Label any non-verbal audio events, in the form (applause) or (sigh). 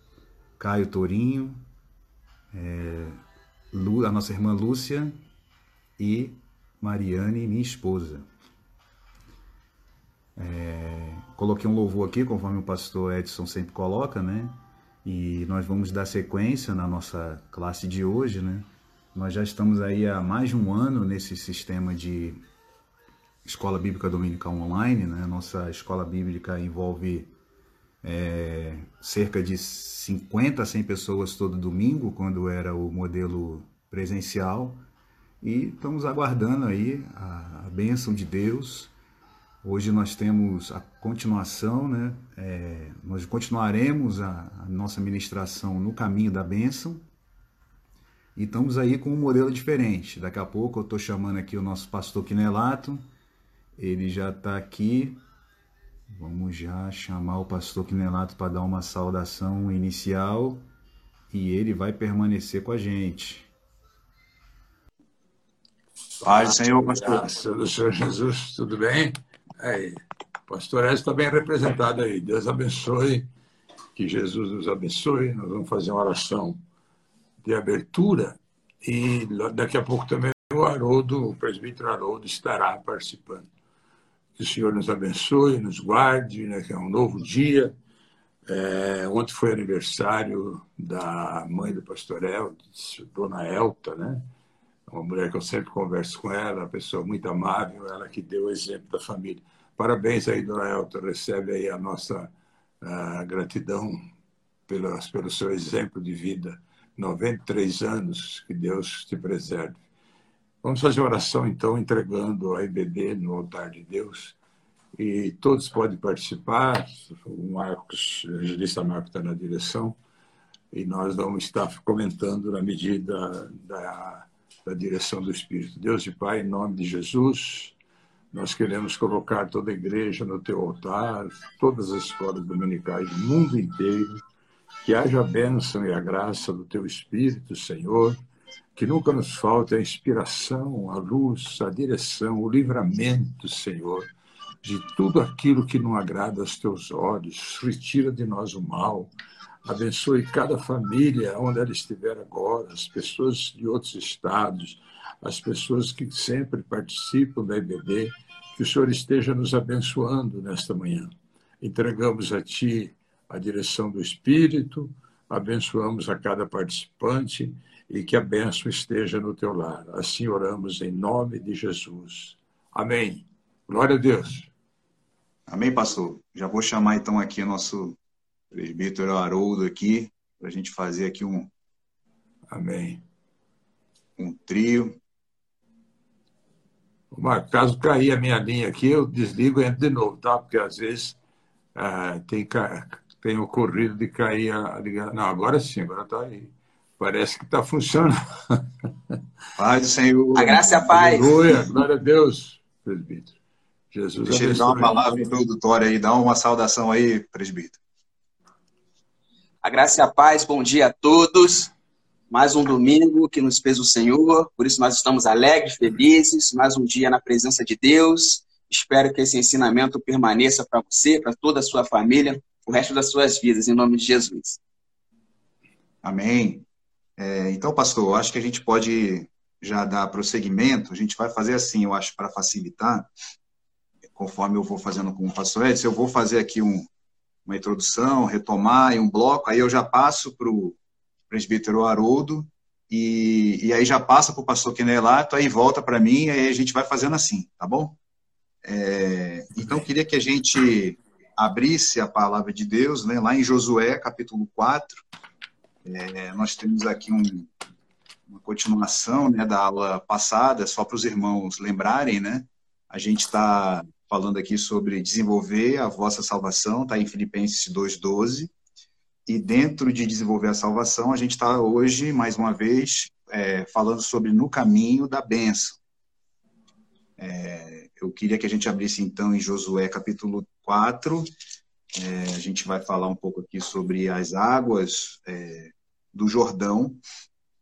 Caio Torinho, é, a nossa irmã Lúcia e Mariane, minha esposa. É, coloquei um louvor aqui, conforme o pastor Edson sempre coloca, né? E nós vamos dar sequência na nossa classe de hoje, né? Nós já estamos aí há mais de um ano nesse sistema de escola bíblica dominical online, né? Nossa escola bíblica envolve é, cerca de 50 a 100 pessoas todo domingo, quando era o modelo presencial. E estamos aguardando aí a, a bênção de Deus Hoje nós temos a continuação, né? É, nós continuaremos a, a, nossa ministração no caminho da bênção e estamos aí com um modelo diferente. Daqui a pouco eu estou chamando aqui o nosso pastor Quinelato, ele já está aqui. Vamos já chamar o pastor Quinelato para dar uma saudação inicial e ele vai permanecer com a gente. Paz, Senhor, pastor. Graças do Senhor Jesus, tudo bem? Aí, pastor Edson está bem representado aí. Deus abençoe, que Jesus nos abençoe. Nós vamos fazer uma oração de abertura e daqui a pouco também o Haroldo, o presbítero Haroldo, estará participando. Que o Senhor nos abençoe, nos guarde, né, que é um novo dia. É, ontem foi aniversário da mãe do pastor El, dona Elta, né? Uma mulher que eu sempre converso com ela, uma pessoa muito amável, ela que deu o exemplo da família. Parabéns aí, Dona Elton, recebe aí a nossa uh, gratidão pelo, pelo seu exemplo de vida. 93 anos, que Deus te preserve. Vamos fazer oração, então, entregando a IBD no altar de Deus. E todos podem participar. O Marcos, o evangelista Marcos está na direção. E nós vamos estar comentando na medida da da direção do Espírito. Deus e Pai, em nome de Jesus, nós queremos colocar toda a igreja no teu altar, todas as escolas dominicais do mundo inteiro, que haja a bênção e a graça do teu Espírito, Senhor, que nunca nos falte a inspiração, a luz, a direção, o livramento, Senhor, de tudo aquilo que não agrada aos teus olhos. Retira de nós o mal, Abençoe cada família onde ela estiver agora, as pessoas de outros estados, as pessoas que sempre participam da IBD, que o Senhor esteja nos abençoando nesta manhã. Entregamos a Ti a direção do Espírito, abençoamos a cada participante e que a bênção esteja no teu lar. Assim oramos em nome de Jesus. Amém. Glória a Deus. Amém, pastor. Já vou chamar então aqui o nosso presbítero Haroldo aqui, para a gente fazer aqui um. Amém. Um trio. Mas caso cair a minha linha aqui, eu desligo e entro de novo, tá? Porque às vezes ah, tem, tem ocorrido de cair a ligação. Não, agora sim, agora está aí. Parece que está funcionando. (laughs) Paz do Senhor. A graça e a paz. Aleluia, glória a Deus, presbítero. Jesus Deixa ele dar uma palavra introdutória aí, dá uma saudação aí, presbítero. A graça e a paz, bom dia a todos. Mais um domingo que nos fez o Senhor, por isso nós estamos alegres, felizes. Mais um dia na presença de Deus. Espero que esse ensinamento permaneça para você, para toda a sua família, o resto das suas vidas, em nome de Jesus. Amém. É, então, pastor, acho que a gente pode já dar prosseguimento. A gente vai fazer assim, eu acho, para facilitar conforme eu vou fazendo com o pastor Edson, eu vou fazer aqui um, uma introdução, retomar e um bloco, aí eu já passo para o presbítero Haroldo, e, e aí já passa para o pastor Quinelato, aí volta para mim, aí a gente vai fazendo assim, tá bom? É, então, queria que a gente abrisse a palavra de Deus, né, lá em Josué, capítulo 4, é, nós temos aqui um, uma continuação né, da aula passada, só para os irmãos lembrarem, né? A gente está falando aqui sobre desenvolver a vossa salvação, está em Filipenses 2,12. E dentro de desenvolver a salvação, a gente está hoje, mais uma vez, é, falando sobre no caminho da bênção. É, eu queria que a gente abrisse então em Josué capítulo 4. É, a gente vai falar um pouco aqui sobre as águas é, do Jordão.